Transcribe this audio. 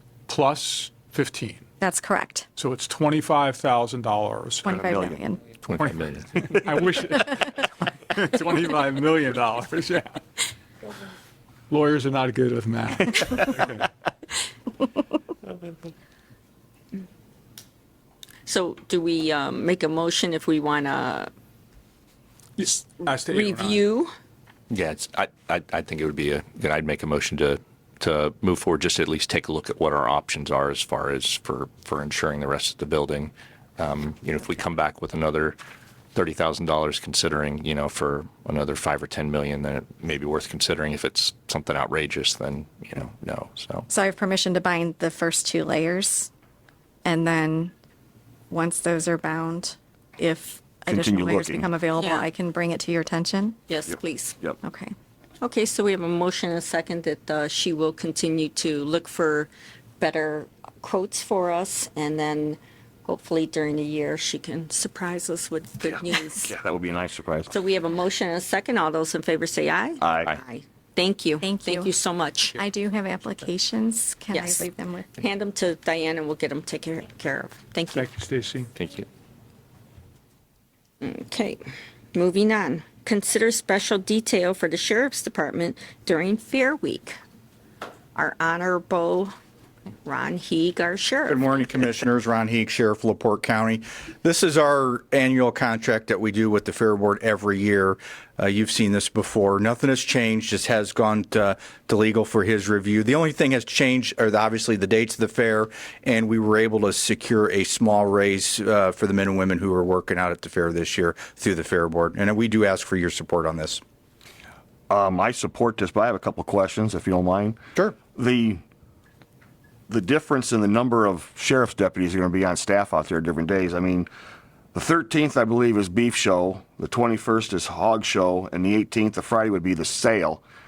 plus 15. That's correct. So it's $25,000. 25 million. million. Twenty-five million. I wish, it- $25 million, dollars, yeah. Lawyers are not good with math. So do we um, make a motion if we want to As to 809. review? Yeah, it's, I, I, I think it would be a, then I'd make a motion to, to move forward, just at least take a look at what our options are as far as for, for insuring the rest of the building. Um, you know, if we come back with another thirty thousand dollars, considering, you know, for another five or ten million, then it may be worth considering. If it's something outrageous, then, you know, no, so. So I have permission to bind the first two layers. And then, once those are bound, if additional Continue layers looking. become available, Yeah. I can bring it to your attention. Yes, please. Yep. Okay. Okay, so we have a motion and a second that uh, she will continue to look for better quotes for us, and then hopefully during the year, she can surprise us with good news. Yeah, that would be a nice surprise. So we have a motion and a second. All those in favor say aye. Aye. Aye. Thank you. Thank you. Thank you so much. I do have applications. Can I Yes. leave them with? Hand them to Diane, and we'll get them taken care of. Thank you. Thank you, Stacy. Thank you. Okay, moving on. Consider special detail for the sheriff's department during Fair Week. Our honorable Ron Heeg, our sheriff. Good morning, Commissioners. Ron Heek, Sheriff of LaPorte County. This is our annual contract that we do with the Fair Board every year. Uh, You've seen this before. Nothing has changed. This has gone to to legal for his review. The only thing has changed are the- obviously the dates of the fair, and we were able to secure a small raise uh, for the men and women who are working out at the fair this year through the Fair Board. And we do ask for your support on this. Um, I support this, but I have a couple of questions if you don't mind. Sure. The the difference in the number of sheriff's deputies are going to be on staff out there different days. I mean, the 13th I believe is beef show, the 21st is hog show, and the 18th, the Friday would be the sale.